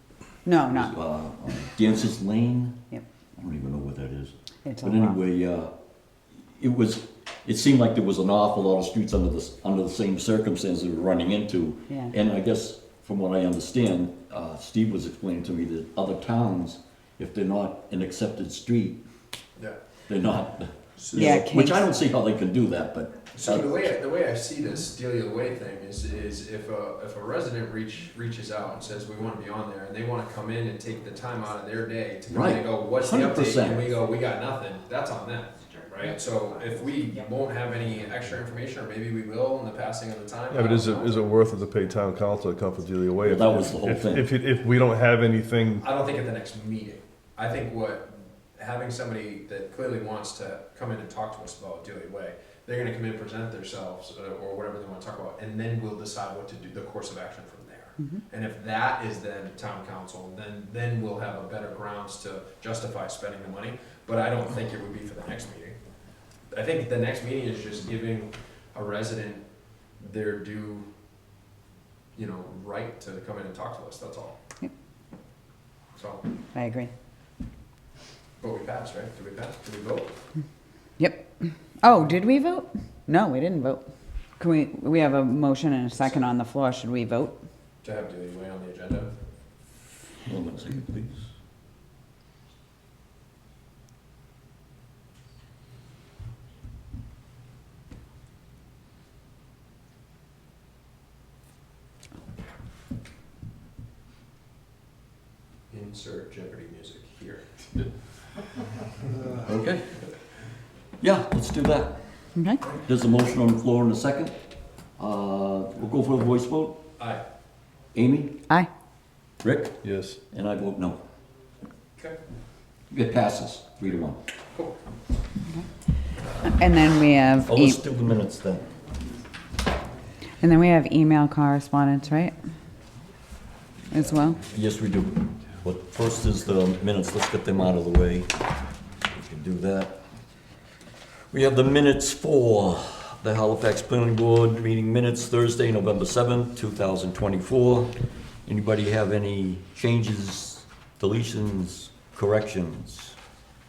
No, Was, not, uh, on Dancer's Lane? Yep. I don't even know where that is. it's a But lot. anyway, uh, it was, it seemed like there was an awful lot of streets under the, under the same circumstances we were running into. Yeah. And I guess, from what I understand, uh, Steve was explaining to me that other towns, if they're not an accepted street, Yeah. they're not, Yeah, which I Kings- don't see how they can do that, but. uh, So the way the way I see this deal your way thing is is if a if a resident reach reaches out and says we want to be on there and they want to come in and take the time out of their day to come in Right. and go what's the 100%. update and we go we got nothing that's on them right so if we won't have any extra information or maybe we will in the passing of the time Yeah, but I is it, don't know. is it worth it to pay town council a couple deal Well, away? if- that was the whole if- thing. If, it- if we don't have anything, I don't think at the next meeting. I think what, having somebody that clearly wants to come in and talk to us about Daily Way, they're gonna come in, present themselves, uh, or whatever they wanna talk about, and then we'll decide what to do, the course of action from there. And if that is then town council, then, then we'll have a better grounds to justify spending the money, but I don't think it would be for the next meeting. I think the next meeting is just giving a resident their due, you know, right to come in and talk to us, that's all. Yep. So. I agree. But we passed, right? Did we pass? Did we vote? Yep. Oh, did we vote? No, we didn't vote. Can we, we have a motion and a second on the floor. Should we vote? To have Daily Way on the agenda? Hold on a second, please. Insert Jeopardy music here. Okay. Yeah, let's do that. Okay. There's a motion on the floor in a second. Uh, We'll go for the voice vote. Aye. Amy, Aye. Rick, yes. and I vote no. Okay. It passes, three to one. Cool. And then we have, Oh, e- let's do the minutes then. and then we have email correspondence, right? As well? Yes, we do. But first is the minutes, let's get them out of the way. We can do that. We have the minutes for the Halifax Planning Board meeting minutes Thursday, November seventh, two thousand twenty-four. Anybody have any changes, deletions, corrections?